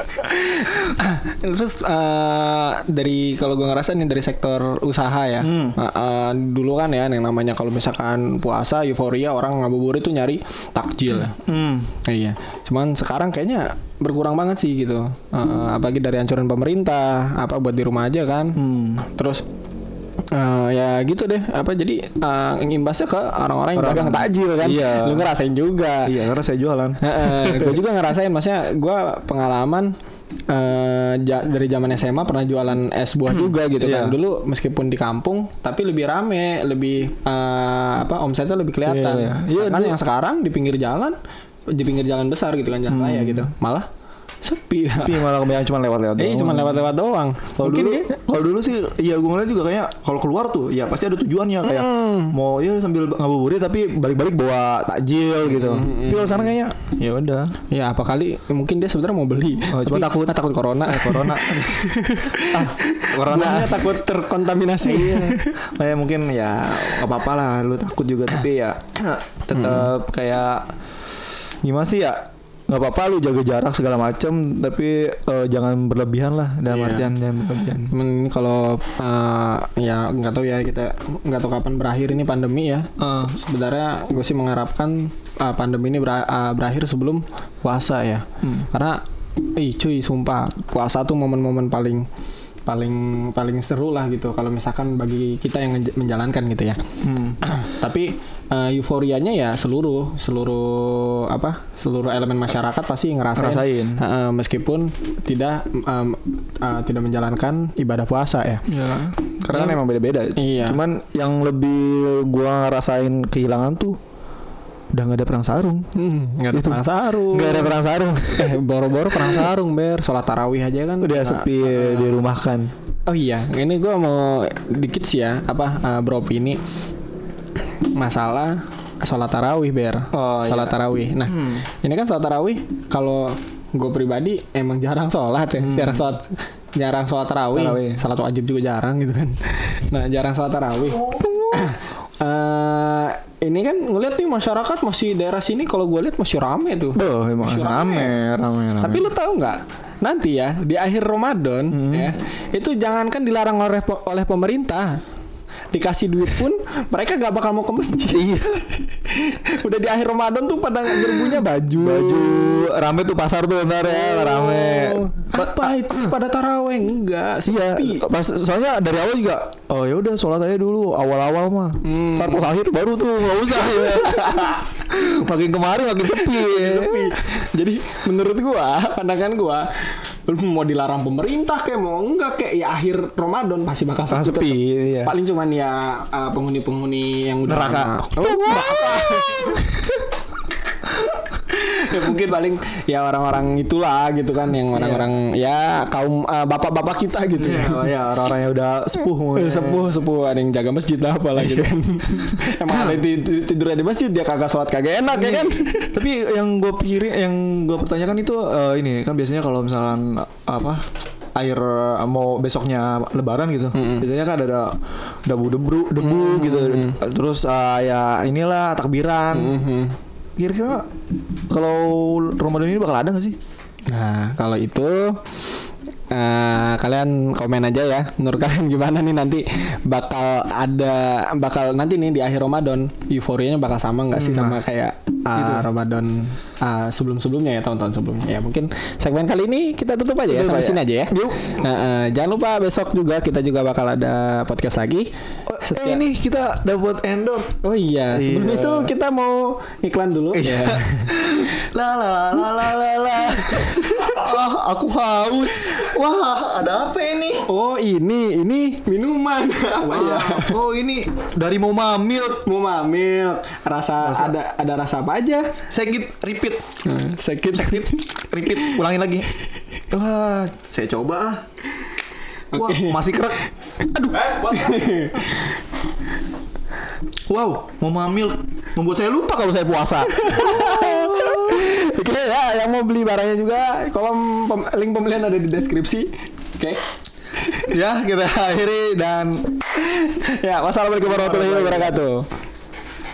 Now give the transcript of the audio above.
Terus eh, dari kalau gue ngerasa nih dari sektor usaha ya, Hmm. Eh, eh, dulu kan ya yang namanya kalau misalkan puasa euforia orang ngabuburit tuh nyari takjil. Hmm. Iya, cuman sekarang kayaknya berkurang banget sih gitu. Eh, eh, apalagi dari anjuran pemerintah, apa buat di rumah aja kan. Hmm. Terus eh, ya gitu deh. Apa jadi eh, ngimbasnya ke orang-orang yang Orang- dagang takjil kan. Iya. Lu ngerasain juga. Iya, saya jualan. gue juga ngerasain maksudnya gue pengalaman eh ja- dari zaman SMA pernah jualan es buah juga gitu Iya. kan dulu meskipun di kampung tapi lebih rame lebih eh, apa omsetnya lebih kelihatan Iya, iya. Iya, kan yang sekarang di pinggir jalan di pinggir jalan besar gitu kan jalan raya gitu. Malah sepi. Tapi malah kebanyakan cuma lewat-lewat Eh cuma lewat-lewat doang. Kalau Mungkin dulu, dia kalau dulu sih, iya gue ngeliat juga kayak kalau keluar tuh, ya pasti ada tujuannya kayak mau ya sambil ngabuburit tapi balik-balik bawa takjil gitu. Tapi kalau sana kayaknya ya udah. Ya apa kali mungkin dia sebenarnya mau beli. Oh, cuma Tapi- takut. ah, takut corona. corona. ah, corona. Buahnya takut terkontaminasi. iya. Kayak mungkin ya apa-apa lah lu takut juga tapi ya tetap kayak gimana sih ya nggak apa-apa lu jaga jarak segala macam tapi eh, jangan berlebihan lah dalam Iya. artian jangan berlebihan. Ini kalau eh, ya nggak tahu ya kita nggak tahu kapan berakhir ini pandemi ya. Eh, Sebenarnya gue sih mengharapkan eh, pandemi ini bera- berakhir sebelum puasa ya. Hmm. Karena, ih cuy, sumpah puasa tuh momen-momen paling paling paling seru lah gitu. Kalau misalkan bagi kita yang menjalankan gitu ya. hmm. Tapi eh, euforianya ya seluruh seluruh apa seluruh elemen masyarakat pasti ngerasain, Ngerasain. Eh, meskipun tidak em, eh, tidak menjalankan ibadah puasa ya. Ya, karena kan emang beda-beda. Iya. Cuman yang lebih gua rasain kehilangan tuh udah nggak ada perang sarung. Hmm, nggak ada Itu. perang sarung. Nggak ada perang sarung. Eh, boro-boro perang sarung ber sholat tarawih aja kan udah nggak- sepi di rumah kan. Oh iya, ini gua mau dikit sih ya apa uh, bro ini masalah sholat tarawih ber Oh, sholat iya. tarawih. Nah Hmm. ini kan sholat tarawih kalau gue pribadi emang jarang sholat ya, jarang sholat jarang sholat tarawih, Hmm. Tarawih. sholat wajib juga jarang gitu kan. Nah jarang sholat tarawih. Eh, ini kan ngeliat nih masyarakat masih daerah sini kalau gue lihat masih rame tuh. Duh, emang Masih rame, rame, rame. Tapi lu tahu nggak? Nanti ya di akhir Ramadan ya itu jangankan dilarang oleh oleh pemerintah dikasih duit pun mereka gak bakal mau ke masjid. Iya. Udah di akhir Ramadan tuh pada nyerbunya baju. baju rame tuh pasar tuh ntar ya rame. Oh, apa itu pada taraweh enggak Iya, sepi. pas soalnya dari awal juga. Oh ya udah sholat aja dulu awal-awal mah. Hmm. Ntar pas akhir baru tuh nggak usah. ya. makin kemarin makin sepi. Sepi. Jadi menurut gua, pandangan gua lu mau dilarang pemerintah kayak mau enggak kayak ya akhir Ramadan pasti bakal sepi. sepi, iya. Paling cuman ya uh, penghuni-penghuni yang udah Neraka. Oh, neraka. ya mungkin paling ya orang-orang itulah gitu kan yang orang-orang ya kaum uh, bapak-bapak kita gitu. Iya, ya orang-orang yang udah sepuh sepuh sepuh ada yang jaga masjid lah apalah gitu kan. Emang ada yang ti- tidurnya di masjid dia kagak sholat kagak enak ya kan? Tapi yang gue pikirin, yang gue pertanyakan itu eh, ini kan biasanya kalau misalkan apa air eh, mau besoknya lebaran gitu biasanya kan ada debu debu debu gitu. Terus eh, ya inilah takbiran kira-kira kalau Ramadan ini bakal ada gak sih Nah, kalau itu eh, kalian komen aja ya. Menurut kalian gimana nih nanti bakal ada bakal nanti nih di akhir Ramadan euforianya bakal sama nggak sih sama kayak uh, Ramadan uh, sebelum-sebelumnya ya tahun-tahun sebelumnya. Ya mungkin segmen kali ini kita tutup aja ya Tutup sampai aja. sini aja ya. Yuk. Nah, eh, jangan lupa besok juga kita juga bakal ada podcast lagi. eh, Setiap- ini kita dapat endorse Oh iya, sebelum Iya. itu kita mau iklan dulu. Iya. La la la la la la. ah, aku haus. Wah, ada apa ini? Oh ini ini minuman apa ya? Oh, ini dari Moma Milk. Mau mamil rasa, ada ada rasa apa aja? Sekit repeat. Nah, sakit. Repeat. Repeat. Ulangin lagi. Wah, saya coba ah. Wah, Oke. masih kerak. Aduh. Wow, Moma Milk membuat saya lupa kalau saya puasa. Oke ya, yang mau beli barangnya juga kolom pem- link pembelian ada di deskripsi. Oke. ya, kita akhiri dan Ya, wassalamualaikum warahmatullahi wabarakatuh.